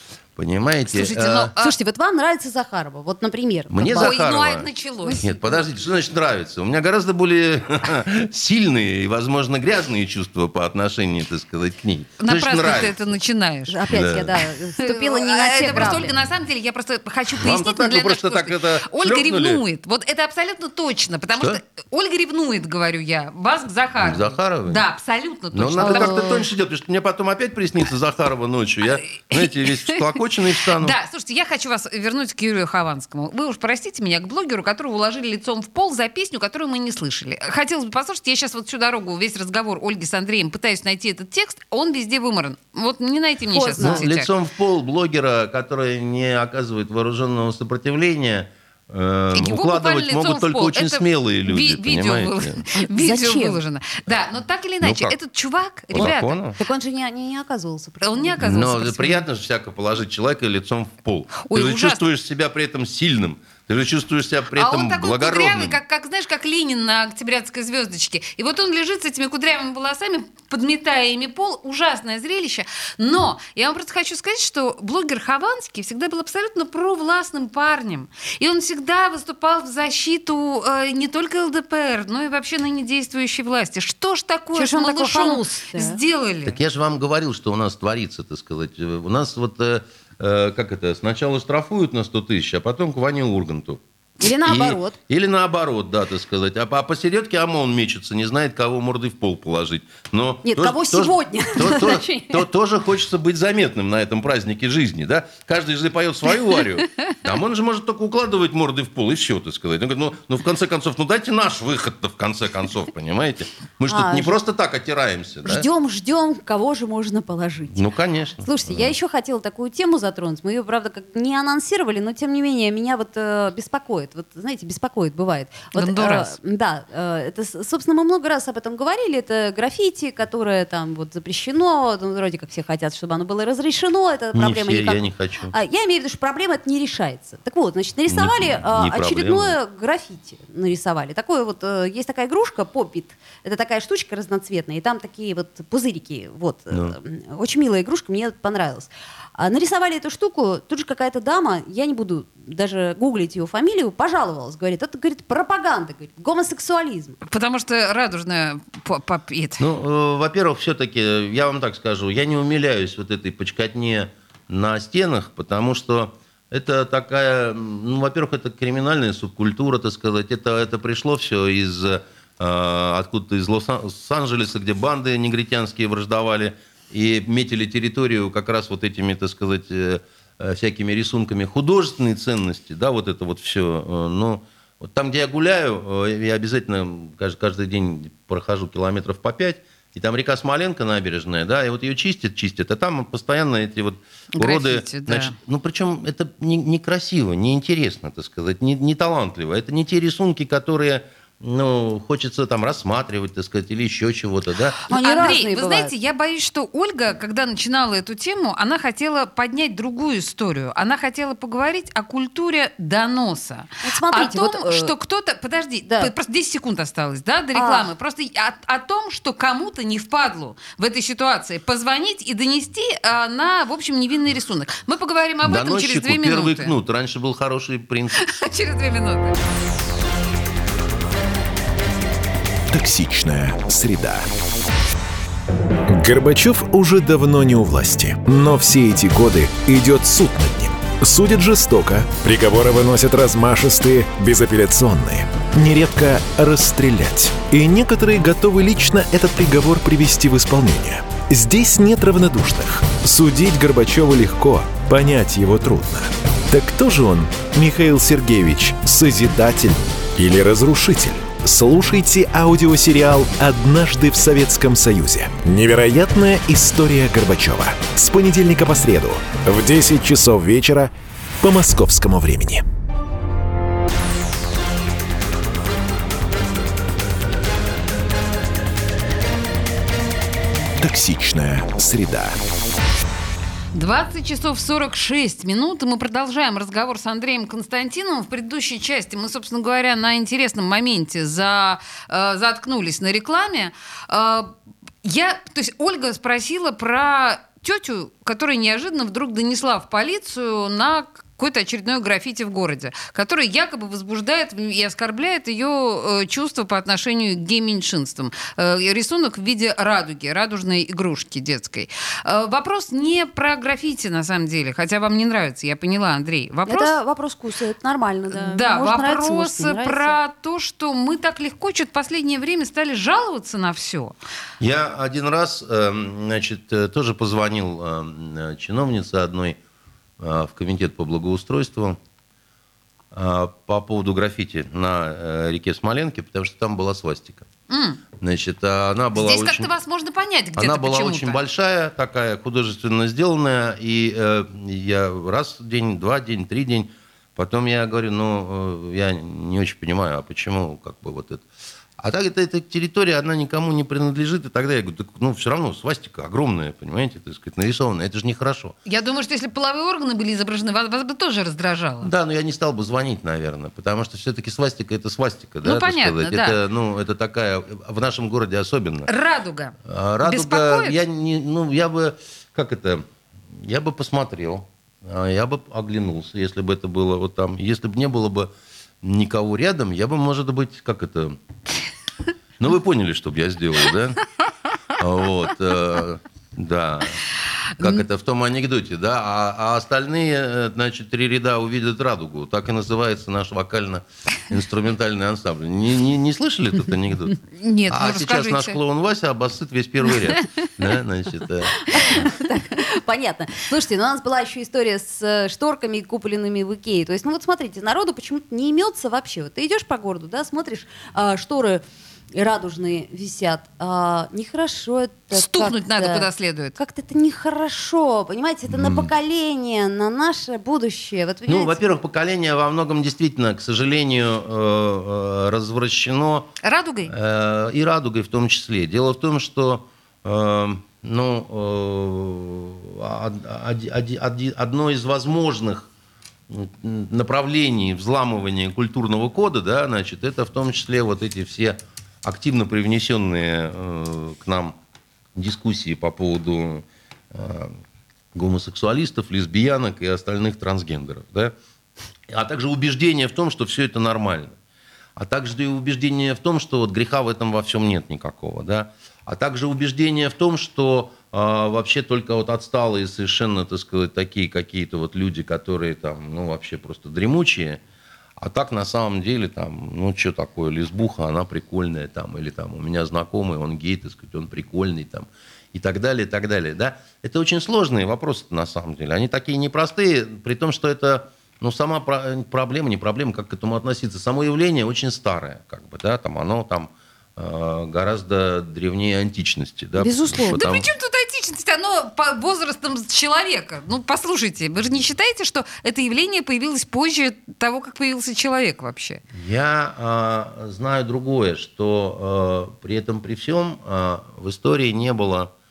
Понимаете? Слушайте, А, ну, а- Слушайте, вот вам нравится Захарова, вот, например. Мне как бы- Ой, Захарова. ну а это началось. Нет, подождите, что значит нравится? У меня гораздо более сильные и, возможно, грязные чувства по отношению, так сказать, к ней. Напрасно ты это начинаешь. Опять Да. я, да, вступила не А на те Это просто. Ольга, на самом деле, я просто хочу пояснить так, для просто так это Ольга ревнует. Вот это абсолютно точно, потому Что? Ольга ревнует, говорю я, вас к Захаровой. К Захаровой? Да, абсолютно Но точно. надо Потому как-то тоньше делать, потому что мне потом опять приснится Захарова ночью. Я, знаете, весь всклокоченный встану. Да, слушайте, я хочу вас вернуть к Юрию Хованскому. Вы уж простите меня, к блогеру, которого уложили лицом в пол за песню, которую мы не слышали. Хотелось бы послушать, я сейчас вот всю дорогу, весь разговор Ольги с Андреем пытаюсь найти этот текст, он везде выморан. Вот не найти мне сейчас Поздно. Ну, соцсетях. лицом в пол блогера, который не оказывает вооруженного сопротивления, Его укладывать могут только пол. очень Это смелые люди, ви- видео, понимаете? видео Зачем? выложено. Да, но так или Ну иначе, как? этот чувак, По ребята, закону. Так он же не, не, не оказывался. он не оказывался Но приятно же всяко положить человека лицом в пол. Ой, Ты же ужасно. чувствуешь себя при этом сильным. Ты же чувствуешь себя при а этом он такой благородным. кудрявый, как, как, знаешь, как Ленин на Октябрятской звездочке. И вот он лежит с этими кудрявыми волосами, подметая ими пол. Ужасное зрелище. Но я вам просто хочу сказать, что блогер Хованский всегда был абсолютно провластным парнем. И он всегда выступал в защиту э, не только ЛДПР, но и вообще ныне действующей власти. Что ж такое Чё с такой малышом а? сделали? Так я же вам говорил, что у нас творится, так сказать. Э, У нас вот, э, как это, сначала штрафуют на 100 тысяч, а потом к Ване Урганту. Или наоборот. И- или наоборот, да, так сказать. А, по- а посередке ОМОН мечется, не знает, кого мордой в пол положить. Но Нет, кого сегодня? то- то- то- тоже хочется быть заметным на этом празднике жизни, да? Каждый же поет свою арию. А ОМОН же может только укладывать морды в пол, и все, так сказать. Он говорит, ну, ну, в конце концов, ну, дайте наш выход-то, в конце концов, понимаете? Мы же тут А, не ж- просто так отираемся, да? Ждем, ждем, кого же можно положить. Ну, конечно. Слушайте, я еще хотела такую тему затронуть. Мы ее, правда, как не анонсировали, но тем не менее меня вот э, беспокоит. Вот знаете, беспокоит бывает. Вот, Гондурас. э, да, э, это, собственно, мы много раз об этом говорили. Это граффити, которое там вот запрещено. Ну, вроде как все хотят, чтобы оно было разрешено. Это Не проблема все, никак- я не хочу. А, я имею в виду, что проблема это не решается. Так вот, значит, нарисовали Не- э, не проблема. очередное граффити. Нарисовали. Такое вот, э, есть такая игрушка, попит. Это такая штучка разноцветная, и там такие вот пузырики. Вот. э, Ну. Очень милая игрушка, мне понравилась. А, нарисовали эту штуку, тут же какая-то дама, я не буду даже гуглить ее фамилию, пожаловалась, говорит, это, говорит, пропаганда, говорит, гомосексуализм. Потому что радужная по- попит. Ну, э, во-первых, все-таки, я вам так скажу, я не умиляюсь вот этой почкотне на стенах, потому что это такая, ну, во-первых, это криминальная субкультура, так сказать, это, это пришло все из э, откуда-то из Лос-Анджелеса, где банды негритянские враждовали и метили территорию как раз вот этими, так сказать, э, всякими рисунками художественной ценности, да, вот это вот все. Но вот там, где я гуляю, э, я обязательно каждый, каждый день прохожу километров по пять, и там река Смоленка набережная, да, и вот ее чистят, чистят, а там постоянно эти вот уроды... Граффити, да. значит, ну, причем это не- некрасиво, неинтересно, так сказать, не, не талантливо. Это не те рисунки, которые, ну, хочется там рассматривать, так сказать, или еще чего-то, да. Ну, Они Андрей, разные вы бывают. знаете, я боюсь, что Ольга, когда начинала эту тему, она хотела поднять другую историю. Она хотела поговорить о культуре доноса. Вот смотрите, о том, вот, э, что кто-то... Подожди, да. просто 10 секунд осталось, да, до рекламы. А. Просто о, о том, что кому-то не впадлу в этой ситуации позвонить и донести а, на, в общем, невинный рисунок. Мы поговорим об этом через Доносчику две первый минуты. кнут. Раньше был хороший принцип. Через две минуты. Токсичная среда. Горбачев уже давно не у власти, но все эти годы идет суд над ним. Судят жестоко, приговоры выносят размашистые, безапелляционные. Нередко расстрелять. И некоторые готовы лично этот приговор привести в исполнение. Здесь нет равнодушных. Судить Горбачева легко, понять его трудно. Так кто же он, Михаил Сергеевич, созидатель или разрушитель? Слушайте аудиосериал «Однажды в Советском Союзе». Невероятная история Горбачева. С понедельника по среду в 10 часов вечера по московскому времени. Токсичная среда. 20 часов 46 минут, и мы продолжаем разговор с Андреем Константиновым. В предыдущей части мы, собственно говоря, на интересном моменте за, э, заткнулись на рекламе. Э, я, то есть Ольга спросила про тетю, которая неожиданно вдруг донесла в полицию на какое-то очередное граффити в городе, которое якобы возбуждает и оскорбляет ее э, чувства по отношению к гей-меньшинствам. Э, рисунок в виде радуги, радужной игрушки детской. Э, вопрос не про граффити, на самом деле, хотя вам не нравится, я поняла, Андрей. Вопрос... Это вопрос вкуса, это нормально, да. Да, Может вопрос может не нравиться. про то, что мы так легко что-то в последнее время стали жаловаться на все. Я один раз, эм, значит, тоже позвонил эм, чиновнице одной в комитет по благоустройству э, по поводу граффити на э, реке Смоленке, потому что там была свастика. М. Значит, она была Здесь очень... как-то вас можно понять где-то Она была почему-то. очень большая, такая художественно сделанная, и э, я раз в день, два день, три день, потом я говорю, ну, э, я не очень понимаю, а почему как бы вот это. А так это, эта территория, она никому не принадлежит, и тогда я говорю, так, ну, все равно свастика огромная, понимаете, так сказать, нарисованная, это же нехорошо. Я думаю, что если бы половые органы были изображены, вас, вас бы тоже раздражало. Да, но я не стал бы звонить, наверное, потому что все-таки свастика это свастика, да, Ну, понятно, сказать. да. Это, ну, это такая, в нашем городе особенно. Радуга. А, Радуга, Беспокоит? я не, ну, я бы, как это, я бы посмотрел, а, я бы оглянулся, если бы это было вот там, если бы не было бы никого рядом, я бы, может быть, как это, ну, вы поняли, что бы я сделал, да? Вот, э, да. Как это в том анекдоте, да? А, а остальные, э, значит, три ряда увидят радугу. Так и называется наш вокально-инструментальный ансамбль. Не, не, не слышали этот анекдот? Нет, А ну сейчас расскажите. наш клоун Вася обоссыт весь первый ряд. Да, значит, э, Понятно. Слушайте, ну у нас была еще история с э, шторками купленными в Икее. То есть, ну вот смотрите, народу почему-то не имется вообще. Вот ты идешь по городу, да, смотришь, а, шторы радужные висят. А, нехорошо это. Стукнуть надо куда следует. Как-то это нехорошо, понимаете? Это на поколение, на наше будущее. Вот, Ну, во-первых, поколение во многом действительно, к сожалению, э, э, развращено Радугой? Э, и радугой в том числе. Дело в том, что э, ну, э, од- од- од- од- одно из возможных направлений взламывания культурного кода, да, значит, это в том числе вот эти все активно привнесенные э, к нам дискуссии по поводу э, гомосексуалистов, лесбиянок и остальных трансгендеров, да, а также убеждение в том, что все это нормально. А также и убеждение в том, что вот греха в этом во всем нет никакого, да, а также убеждение в том, что э, вообще только вот отсталые совершенно, так сказать, такие какие-то вот люди, которые там, ну, вообще просто дремучие, а так на самом деле там, ну, что такое, лесбуха, она прикольная там, или там у меня знакомый, он гей, так сказать, он прикольный там, и так далее, и так далее, да. Это очень сложные вопросы на самом деле, они такие непростые, при том, что это ну, сама про- проблема, не проблема, как к этому относиться. Само явление очень старое, как бы, да, там оно там гораздо древнее античности. Да, Безусловно. Да потому- при чем тут античность? Оно по возрастам человека. Ну, послушайте, вы же не считаете, что это явление появилось позже того, как появился человек вообще? Я э, знаю другое, что э, при этом, при всем, э, в истории не было